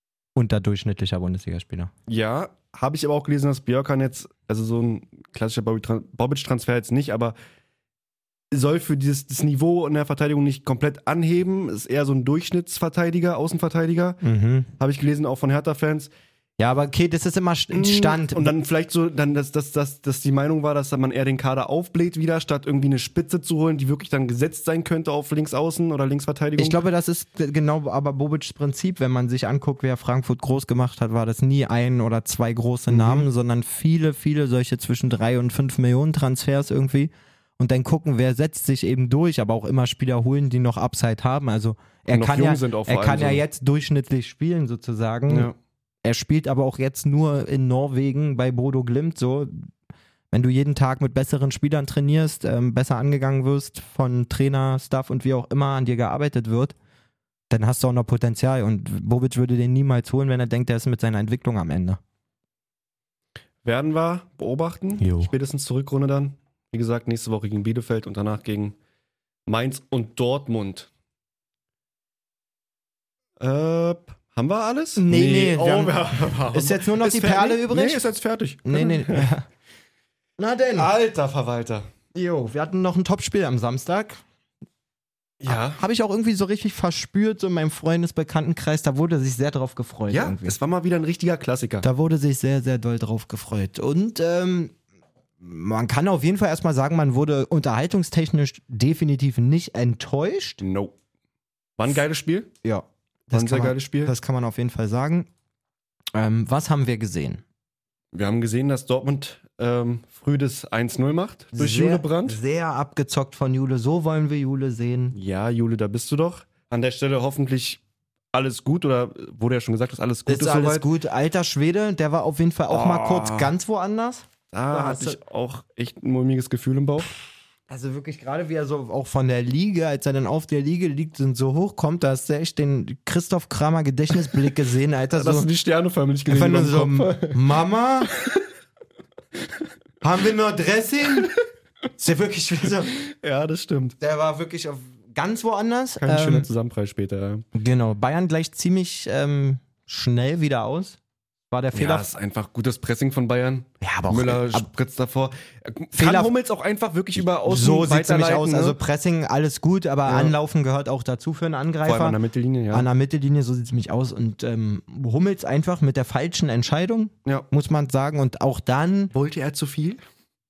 unterdurchschnittlicher Bundesligaspieler. Ja, habe ich aber auch gelesen, dass Björkan jetzt, also so ein klassischer Bobby- Tran- Bobic-Transfer jetzt nicht, aber soll für dieses das Niveau in der Verteidigung nicht komplett anheben. Ist eher so ein Durchschnittsverteidiger, Außenverteidiger. Mhm. Habe ich gelesen, auch von Hertha-Fans. Ja, aber okay, das ist immer St- Stand. Und dann vielleicht so, dann, dass, dass, dass, dass die Meinung war, dass man eher den Kader aufbläht wieder, statt irgendwie eine Spitze zu holen, die wirklich dann gesetzt sein könnte auf Linksaußen oder Linksverteidigung. Ich glaube, das ist genau aber Bobics Prinzip, wenn man sich anguckt, wer Frankfurt groß gemacht hat, war das nie ein oder zwei Mhm. große Namen, sondern viele, viele solche zwischen drei und fünf Millionen Transfers irgendwie. Und dann gucken, wer setzt sich eben durch, aber auch immer Spieler holen, die noch Upside haben. Also er noch kann, jung ja, sind auch vor er allem kann ja so. jetzt durchschnittlich spielen sozusagen. ja. Er spielt aber auch jetzt nur in Norwegen bei Bodo Glimt so. Wenn du jeden Tag mit besseren Spielern trainierst, ähm, besser angegangen wirst, von Trainer, Staff und wie auch immer an dir gearbeitet wird, dann hast du auch noch Potenzial. Und Bobic würde den niemals holen, wenn er denkt, er ist mit seiner Entwicklung am Ende. Werden wir beobachten. Jo. Spätestens zur Rückrunde dann. Wie gesagt, nächste Woche gegen Bielefeld und danach gegen Mainz und Dortmund. Äh, haben wir alles? Oh, Nee, nee, wir haben- wir- Ist jetzt nur noch die Perle fertig? übrig? Nee, ist jetzt fertig. Nee, nee. Na denn. Alter Verwalter. Jo, wir hatten noch ein Topspiel am Samstag. Ja. Habe ich auch irgendwie so richtig verspürt, so in meinem Freundesbekanntenkreis. Da wurde sich sehr drauf gefreut. Ja, irgendwie. es war mal wieder ein richtiger Klassiker. Da wurde sich sehr, sehr doll drauf gefreut. Und ähm, man kann auf jeden Fall erstmal sagen, man wurde unterhaltungstechnisch definitiv nicht enttäuscht. No. War ein geiles Spiel. Ja. War Das ein kann, sehr man, geiles Spiel. das kann man auf jeden Fall sagen. Ähm, was haben wir gesehen? Wir haben gesehen, dass Dortmund ähm, früh das 1-0 macht durch sehr, Jule Brandt. Sehr abgezockt von Jule. So wollen wir Jule sehen. Ja, Jule, da bist du doch. An der Stelle hoffentlich alles gut oder äh, wurde ja schon gesagt, dass alles gut ist, ist alles soweit. gut. Alter Schwede, der war auf jeden Fall auch mal Ah. kurz ganz woanders. Da Da hatte hast ich auch echt ein mulmiges Gefühl im Bauch. Also wirklich gerade wie er so auch von der Liege, als er dann auf der Liege liegt und so hochkommt, da hast du echt den Christoph Kramer Gedächtnisblick gesehen, Alter. Dass So, du die Sterne förmlich einfach gesehen nur so, über dem Kopf. Mama, haben wir noch Dressing? Ist der wirklich wie so, Ja, das stimmt. der war wirklich auf ganz woanders. Kein schöner Ähm, Zusammenpreis später. ja. genau, Bayern gleicht ziemlich ähm, schnell wieder aus. War der Ja, Fehler. ist einfach gutes Pressing von Bayern. Ja, aber Müller ab- spritzt davor. Kann Fehler- Hummels auch einfach wirklich über Außen so sieht es nämlich weiterleiten, aus. ne? Also Pressing, alles gut, aber Ja. Anlaufen gehört auch dazu für einen Angreifer. vor allem an der Mittellinie, ja. An der Mittellinie, so sieht es nämlich aus. Und ähm, Hummels einfach mit der falschen Entscheidung, ja. muss man sagen. Und auch dann, Wollte er zu viel?